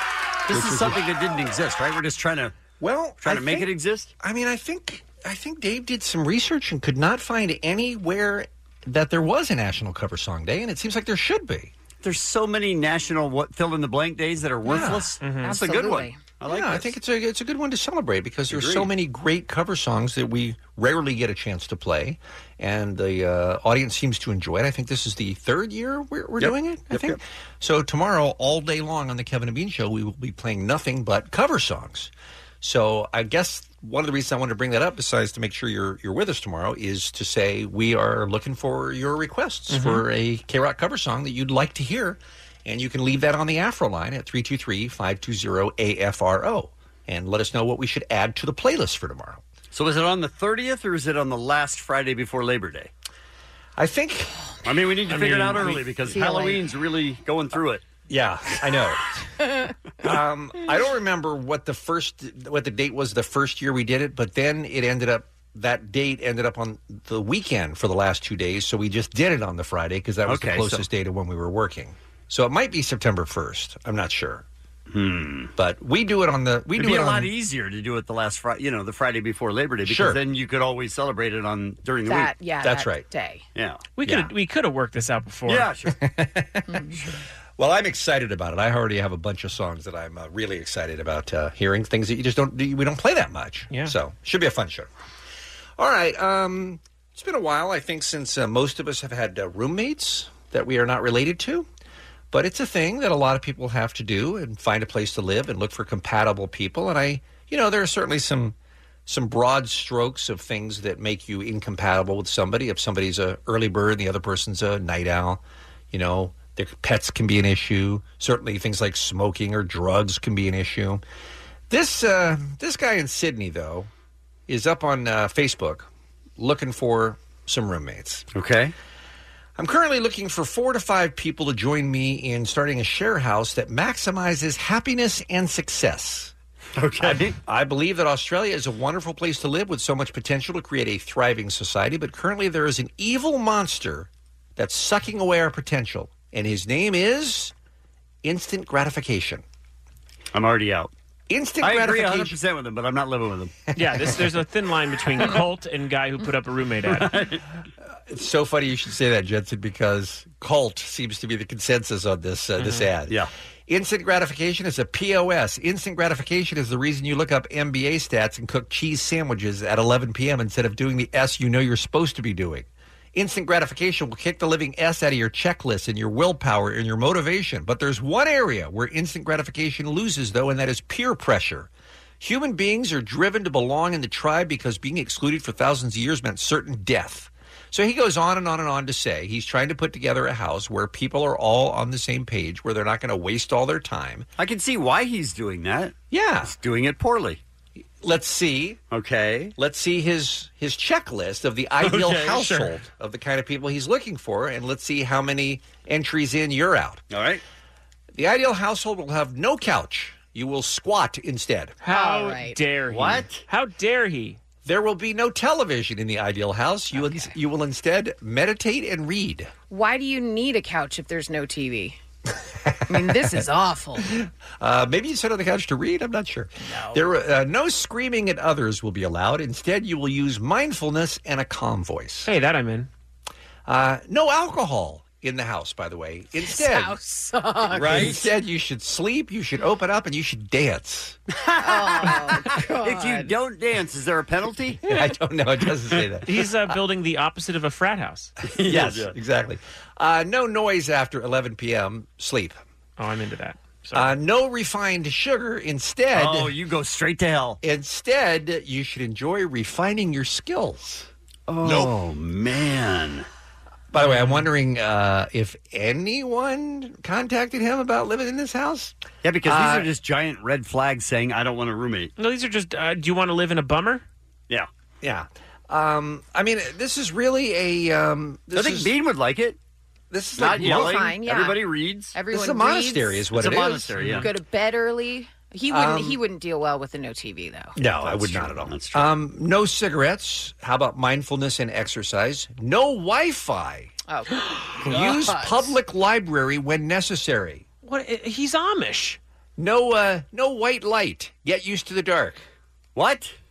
This is something that didn't exist, right? We're just trying to well trying I to make think- it exist. I mean, I think I think Dave did some research and could not find anywhere that there was a National Cover Song Day, and it seems like there should be. There's so many national what, fill in the blank days that are worthless. Mm-hmm. That's a good one. I like yeah, I this. think it's a it's a good one to celebrate because there's so Agreed. many great cover songs that we rarely get a chance to play, and the uh, audience seems to enjoy it. I think this is the third year we're, we're Yep. doing it. I Yep, think yep. so. Tomorrow, all day long on the Kevin and Bean Show, we will be playing nothing but cover songs. So I guess one of the reasons I wanted to bring that up, besides to make sure you're you're with us tomorrow, is to say we are looking for your requests for a K Rock cover song that you'd like to hear. And you can leave that on the Afro line at 323 520 AFRO and let us know what we should add to the playlist for tomorrow. So is it on the 30th or is it on the last Friday before Labor Day? I think. I mean, we need to I figure mean, it out we- early because Yeah, like- Halloween's really going through it. Yeah, I know. um, I don't remember what the first what the date was the first year we did it, but then it ended up that date ended up on the weekend for the last two days, so we just did it on the Friday because that was the Okay, so- closest day to when we were working. So it might be September first. I'm not sure. Hmm. But we do it on the we It'd do be it a on, lot easier to do it the last Friday, you know, the Friday before Labor Day, because Sure. then you could always celebrate it on during the That week. yeah, that Day. Yeah, We could we could have worked this out before. Yeah, sure. Well, I'm excited about it. I already have a bunch of songs that I'm uh, really excited about uh, hearing. Things that you just don't we don't play that much. Yeah. So should be a fun show. All right. Um, it's been a while, I think, since uh, most of us have had uh, roommates that we are not related to. But it's a thing that a lot of people have to do and find a place to live and look for compatible people. And I, you know, there are certainly some some broad strokes of things that make you incompatible with somebody. If somebody's a early bird and the other person's a night owl, you know, their pets can be an issue. Certainly, things like smoking or drugs can be an issue. This uh, this guy in Sydney though is up on uh, Facebook looking for some roommates. Okay. I'm currently looking for four to five people to join me in starting a share house that maximizes happiness and success. Okay. I, I believe that Australia is a wonderful place to live with so much potential to create a thriving society, but currently there is an evil monster that's sucking away our potential, and his name is instant gratification. I'm already out. Instant I agree gratification. 100 percent with them, but I'm not living with them. Yeah, this, there's a thin line between cult and guy who put up a roommate ad. It's so funny you should say that, Jensen, because cult seems to be the consensus on this uh, this Mhm. ad. Yeah. Instant gratification is a POS. Instant gratification is the reason you look up MBA stats and cook cheese sandwiches at 11 p.m. instead of doing the S you know you're supposed to be doing. Instant gratification will kick the living S out of your checklist and your willpower and your motivation. But there's one area where instant gratification loses, though, and that is peer pressure. Human beings are driven to belong in the tribe because being excluded for thousands of years meant certain death. So he goes on and on and on to say he's trying to put together a house where people are all on the same page, where they're not going to waste all their time. I can see why he's doing that. Yeah. He's doing it poorly. Let's see. Okay. Let's see his his checklist of the ideal Okay, sure. household of the kind of people he's looking for, and let's see how many entries in you're out. All right. The ideal household will have no couch. You will squat instead. How All right. dare he. What? How dare he? There will be no television in the ideal house. You ins- you will instead meditate and read. Why do you need a couch if there's no TV? I mean, this is awful. Uh, maybe you sit on the couch to read. I'm not sure. No. There, uh, no screaming at others will be allowed. Instead, you will use mindfulness and a calm voice. Hey, that I'm in. Uh, no alcohol in the house, by the way. Instead, house sucks. Instead, you should sleep. You should open up, and you should dance. If you don't dance, is there a penalty? I don't know. It doesn't say that. He's uh, building the opposite of a frat house. yes, Yeah. exactly. Uh, no noise after 11 p.m. Sleep. Oh, I'm into that. Uh, no refined sugar. Instead, Oh, you go straight to hell. Instead, you should enjoy refining your skills. Oh, man. By the way, I'm wondering uh, if anyone contacted him about living in this house. Yeah, because Uh, these are just giant red flags saying, I don't want a roommate. No, these are just. Uh, do you want to live in a bummer? Yeah. Yeah. Um, I mean, this is really a. Um, I think Bean would like it. This is Not like yelling. Fine, yeah. Everybody reads. Everyone This is a reads. monastery is what It's it a is. monastery, yeah. Go to bed early. He wouldn't. Um, he wouldn't deal well with the no TV though. No, I would not at all. Um, no cigarettes. How about mindfulness and exercise? No Wi-Fi. Oh, Use God. public library when necessary. What? eh, He's Amish. No, uh, no white light. Get used to the dark. What?